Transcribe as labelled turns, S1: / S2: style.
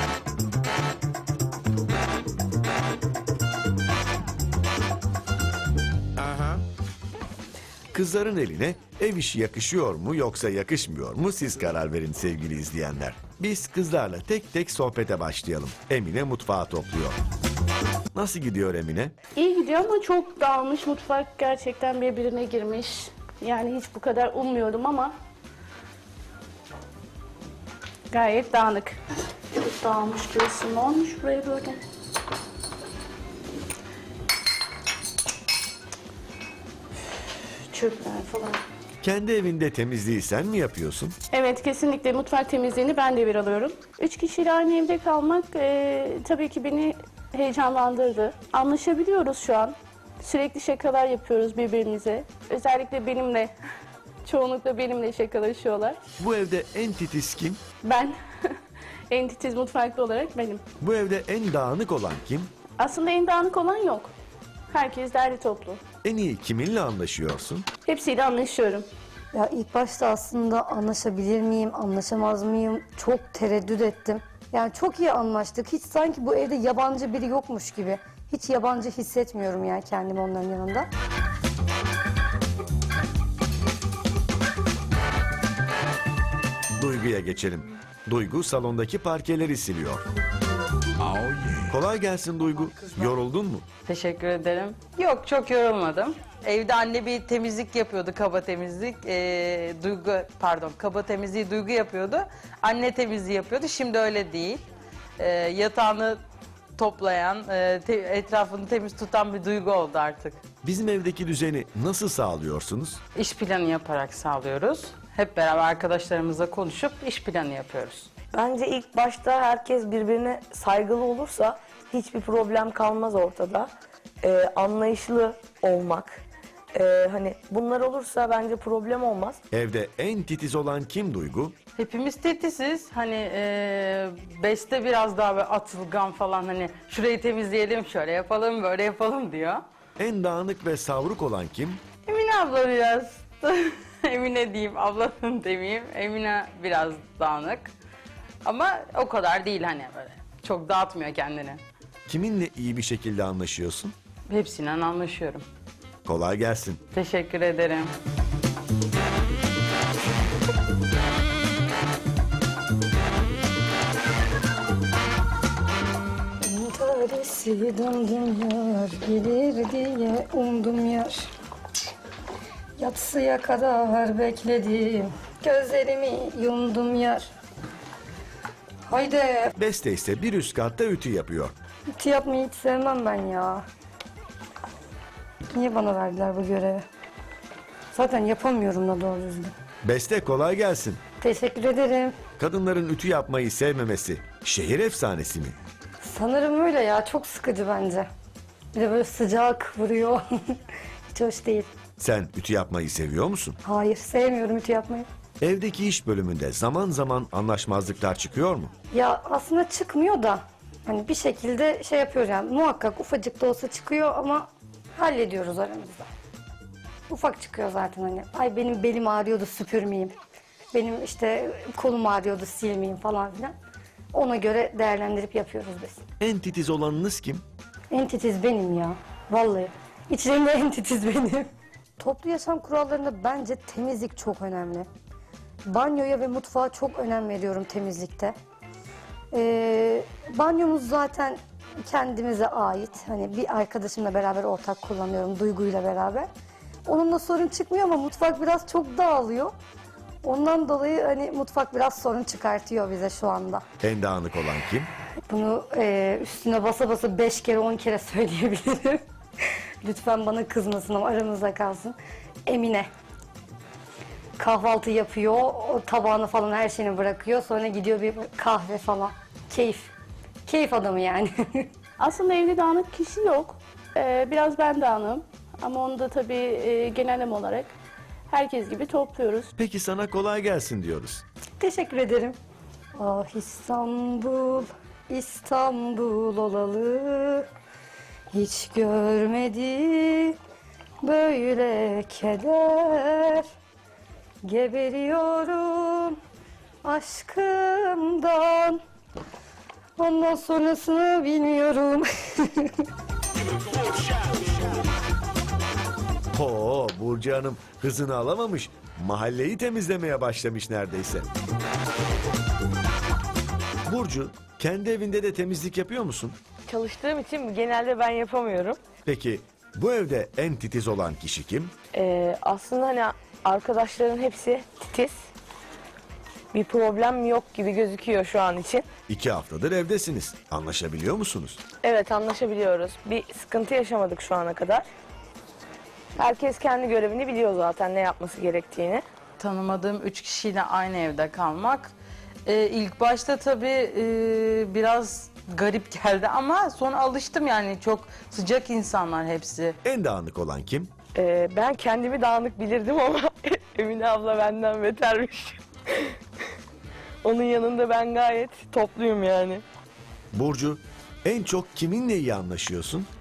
S1: Kızların eline ev işi yakışıyor mu yoksa yakışmıyor mu siz karar verin sevgili izleyenler. Biz kızlarla tek tek sohbete başlayalım. Emine mutfağı topluyor. Nasıl gidiyor Emine?
S2: İyi gidiyor ama çok dağılmış. Mutfak gerçekten birbirine girmiş. Yani hiç bu kadar ummuyordum ama gayet dağınık. Çok dağılmış burası. Ne olmuş buraya böyle? Çöpler falan.
S1: Kendi evinde temizliği sen mi yapıyorsun?
S2: Evet kesinlikle mutfak temizliğini ben devir alıyorum. Üç kişiyle aynı evde kalmak e, tabii ki beni heyecanlandırdı. Anlaşabiliyoruz şu an. Sürekli şakalar yapıyoruz birbirimize. Özellikle benimle, çoğunlukla benimle şakalaşıyorlar.
S1: Bu evde en titiz kim?
S2: Ben en titiz mutfakta olarak benim.
S1: Bu evde en dağınık olan kim?
S2: Aslında en dağınık olan yok. Herkes derli toplu.
S1: En iyi kiminle anlaşıyorsun?
S2: Hepsiyle anlaşıyorum.
S3: Ya ilk başta aslında anlaşabilir miyim, anlaşamaz mıyım? Çok tereddüt ettim. Yani çok iyi anlaştık. Hiç sanki bu evde yabancı biri yokmuş gibi. Hiç yabancı hissetmiyorum yani kendimi onların yanında.
S1: Duygu'ya geçelim. Duygu salondaki parkeleri siliyor. Kolay gelsin Duygu. Yoruldun mu?
S4: Teşekkür ederim. Yok çok yorulmadım. Evde anne bir temizlik yapıyordu, kaba temizlik. Ee, duygu, pardon, kaba temizliği duygu yapıyordu. Anne temizliği yapıyordu. Şimdi öyle değil. Ee, yatağını toplayan, e, te- etrafını temiz tutan bir duygu oldu artık.
S1: Bizim evdeki düzeni nasıl sağlıyorsunuz?
S4: İş planı yaparak sağlıyoruz. Hep beraber arkadaşlarımızla konuşup iş planı yapıyoruz.
S5: Bence ilk başta herkes birbirine saygılı olursa hiçbir problem kalmaz ortada. Ee, anlayışlı olmak. Ee, hani bunlar olursa bence problem olmaz.
S1: Evde en titiz olan kim Duygu?
S4: Hepimiz tetisiz. Hani e, beste biraz daha böyle atılgan falan hani şurayı temizleyelim, şöyle yapalım, böyle yapalım diyor.
S1: En dağınık ve savruk olan kim?
S4: Emine abla biraz. Emine diyeyim, ablanın demeyeyim. Emine biraz dağınık. Ama o kadar değil hani böyle. Çok dağıtmıyor kendini.
S1: Kiminle iyi bir şekilde anlaşıyorsun?
S4: Hepsiyle anlaşıyorum.
S1: Kolay gelsin.
S4: Teşekkür ederim.
S3: Tarisi döndüm yar gelir diye umdum yar Yatsıya kadar bekledim gözlerimi yumdum yar Haydi
S1: Beste ise bir üst katta ütü yapıyor.
S3: ütü yapmayı hiç sevmem ben ya Niye bana verdiler bu görevi? Zaten yapamıyorum da doğru düzgün.
S1: Beste kolay gelsin.
S3: Teşekkür ederim.
S1: Kadınların ütü yapmayı sevmemesi şehir efsanesi mi?
S3: Sanırım öyle ya çok sıkıcı bence. Bir de böyle sıcak vuruyor. hiç hoş değil.
S1: Sen ütü yapmayı seviyor musun?
S3: Hayır sevmiyorum ütü yapmayı.
S1: Evdeki iş bölümünde zaman zaman anlaşmazlıklar çıkıyor mu?
S3: Ya aslında çıkmıyor da hani bir şekilde şey yapıyoruz yani muhakkak ufacık da olsa çıkıyor ama hallediyoruz aramızda. Ufak çıkıyor zaten hani ay benim belim ağrıyordu süpürmeyeyim. Benim işte kolum ağrıyordu silmeyeyim falan filan. Ona göre değerlendirip yapıyoruz biz.
S1: En titiz olanınız kim?
S3: En titiz benim ya. Vallahi. İçlerinde en titiz benim. Toplu yaşam kurallarında bence temizlik çok önemli. Banyoya ve mutfağa çok önem veriyorum temizlikte. Ee, banyomuz zaten kendimize ait. Hani bir arkadaşımla beraber ortak kullanıyorum, Duygu'yla beraber. Onunla sorun çıkmıyor ama mutfak biraz çok dağılıyor. Ondan dolayı hani mutfak biraz sorun çıkartıyor bize şu anda.
S1: En dağınık olan kim?
S3: Bunu e, üstüne basa basa beş kere on kere söyleyebilirim. Lütfen bana kızmasın ama aramızda kalsın. Emine. Kahvaltı yapıyor, o tabağını falan her şeyini bırakıyor. Sonra gidiyor bir kahve falan. Keyif. Keyif adamı yani.
S2: Aslında evde dağınık kişi yok. Ee, biraz ben dağınığım. Ama onu da tabii e, genellem olarak herkes gibi topluyoruz.
S1: Peki sana kolay gelsin diyoruz.
S3: Teşekkür ederim. Ah İstanbul, İstanbul olalı. Hiç görmedim böyle keder. Geberiyorum aşkımdan. Ondan sonrasını bilmiyorum.
S1: Oo Burcu Hanım hızını alamamış. Mahalleyi temizlemeye başlamış neredeyse. Burcu kendi evinde de temizlik yapıyor musun?
S5: Çalıştığım için genelde ben yapamıyorum.
S1: Peki bu evde en titiz olan kişi kim?
S5: Ee, aslında hani arkadaşların hepsi titiz. Bir problem yok gibi gözüküyor şu an için.
S1: İki haftadır evdesiniz. Anlaşabiliyor musunuz?
S5: Evet anlaşabiliyoruz. Bir sıkıntı yaşamadık şu ana kadar. Herkes kendi görevini biliyor zaten ne yapması gerektiğini.
S4: Tanımadığım üç kişiyle aynı evde kalmak. Ee, ilk başta tabii e, biraz garip geldi ama sonra alıştım yani çok sıcak insanlar hepsi.
S1: En dağınık olan kim?
S5: Ee, ben kendimi dağınık bilirdim ama Emine abla benden betermiş. Onun yanında ben gayet topluyum yani.
S1: Burcu en çok kiminle iyi anlaşıyorsun?